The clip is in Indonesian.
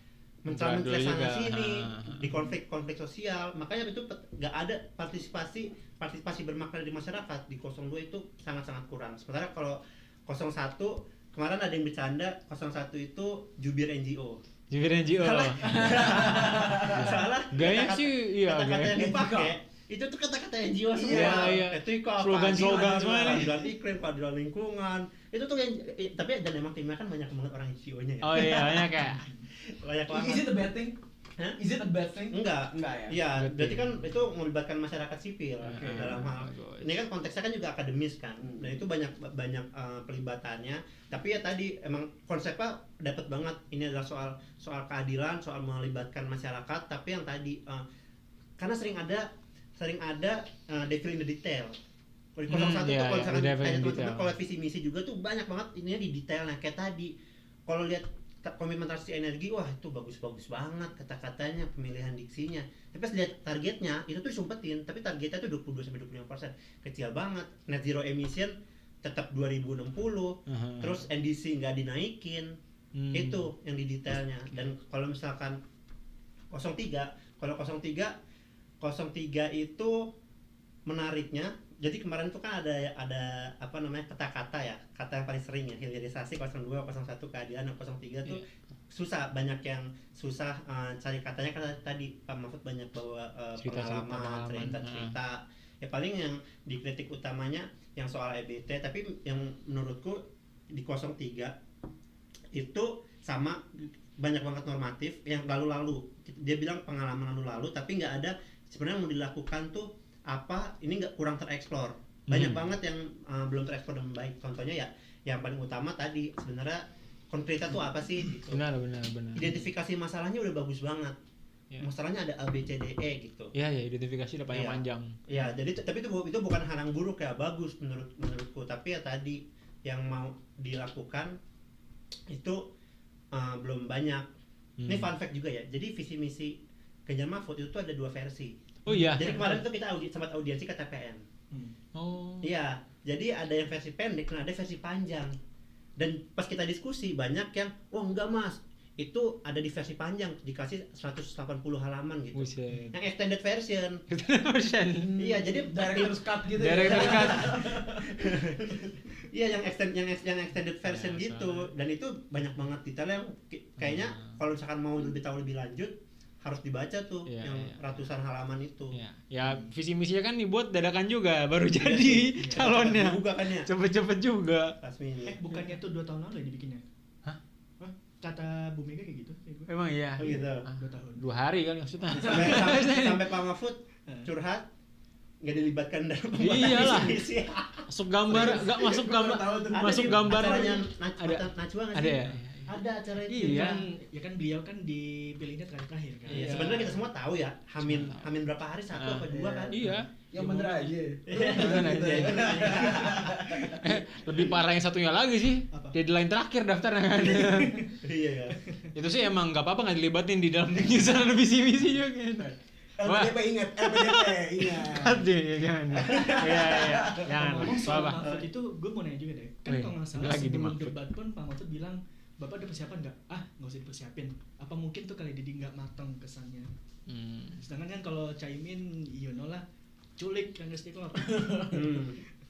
Beradu sana sini Ah. di konflik-konflik sosial makanya itu nggak ada partisipasi partisipasi bermakna di masyarakat di 02 itu sangat-sangat kurang sementara kalau 01 kemarin ada yang bercanda 01 itu jubir NGO Jubir NGO. Salah. salah Gaya kata-kata- sih iya kata-kata yang dipakai itu tuh kata-kata NGO semua Iya, iya. etika Slogan-slogan keadilan, semua nih. keadilan iklim keadilan lingkungan itu tuh yang eh, tapi dan emang timnya kan banyak banget orang NGO-nya ya Oh iya, banyak kayak banyak banget Is it a bad thing? Hah? Is it a bad thing? enggak Enggak ya. Iya, berarti kan itu melibatkan masyarakat sipil Oke. dalam hal Bagus. ini kan konteksnya kan juga akademis kan, Hmm. dan itu banyak banyak eh, pelibatannya. Tapi ya tadi emang konsepnya dapat banget. Ini adalah soal soal keadilan, soal melibatkan masyarakat. Tapi yang tadi eh, karena sering ada sering ada uh, devil in the detail. Kalau di Hmm, 01 tuh iya, kalau iya, misalkan tanya teman-teman detail. kalau visi misi juga tuh banyak banget ininya di detailnya kayak tadi. Kalau lihat komitmen transisi energi wah itu bagus-bagus banget kata-katanya pemilihan diksinya. Tapi pas lihat targetnya itu tuh disumpetin tapi targetnya tuh 22 sampai 25 persen. Kecil banget. Net zero emission tetap 2060 Aha. terus NDC nggak dinaikin. Hmm. itu yang di detailnya. Dan kalau misalkan 03 kalau 03 03 itu menariknya jadi kemarin tuh kan ada ada apa namanya kata-kata ya kata yang paling sering ya hilirisasi 02 01 keadilan dan 03 tuh susah banyak yang susah eh, cari katanya karena tadi Pak Mahfud banyak bawa eh, Cerita-cerita pengalaman pengalaman, cerita-cerita. ya paling yang dikritik utamanya yang soal EBT tapi yang menurutku di 03 itu sama banyak banget normatif yang lalu-lalu. Dia bilang pengalaman lalu-lalu tapi nggak ada sebenarnya mau dilakukan tuh apa ini nggak kurang tereksplor banyak Hmm. banget yang uh, belum tereksplor dengan baik contohnya ya yang paling utama tadi sebenarnya konkretnya tuh apa sih gitu. benar benar benar identifikasi masalahnya udah bagus banget Ya. masalahnya ada A B C D E gitu Iya ya identifikasi udah panjang Iya. panjang ya jadi t- tapi itu itu bukan hal yang buruk ya bagus menurut menurutku tapi ya tadi yang mau dilakukan itu uh, belum banyak Hmm. ini fun fact juga ya jadi visi misi Ganjar Mahfud itu ada dua versi oh iya jadi kemarin itu kita audi, sempat audiensi ke TPN Hmm. oh Iya, jadi ada yang versi pendek, dan ada versi panjang. Dan pas kita diskusi banyak yang, wah enggak mas, itu ada di versi panjang dikasih 180 halaman gitu. buset Yang extended version. persen Iya, jadi Director's cut gitu ya. Director's cut. Iya, yang extend yang yang extended version Ya, gitu. soalnya. Dan itu banyak banget detail yang kayaknya Hmm. kalau misalkan mau lebih tahu lebih lanjut harus dibaca tuh Iya, yang iya. ratusan halaman itu. ya ya visi misinya kan dibuat dadakan juga baru jadi calonnya Juga kan ya. cepet-cepet juga Last minute. Eh bukannya tuh dua tahun lalu ya dibikinnya? Hah? Hah? Kata Bu Mega kayak gitu? kayak gua. emang iya Oh gitu. Ah, Dua tahun. dua hari kan maksudnya sampai, sampai, sampai Pak Mahfud curhat nggak dilibatkan dalam Iyalah. visi masuk gambar nggak masuk gambar masuk gambar ada Najwa nggak ada sih? ya ada acara itu Iya. Kan, ya kan beliau kan dipilihnya terakhir-terakhir kan. Iya, Iya. sebenarnya kita semua tahu ya Hamin tahu. Hamin berapa hari satu Ah, apa dua iya. kan iya Yang bener aja. Bener aja. Iya, eh, lebih parah yang satunya lagi sih Apa? deadline terakhir daftarnya kan iya ya itu sih emang nggak apa-apa nggak dilibatin di dalam penyusunan visi misi juga Wah. LPDP ingat, LPDP ingat. Aduh, ya, jangan iya iya jangan soal apa Mahfud itu, gue mau nanya juga deh. Kan kalau nggak salah sebelum debat pun Pak Mahfud bilang, Bapak ada persiapan nggak? Ah, nggak usah dipersiapin. Apa mungkin tuh kali Didi nggak matang kesannya? hmm. Sedangkan kan kalau Caimin, you know lah, culik kan nggak keluar. hmm.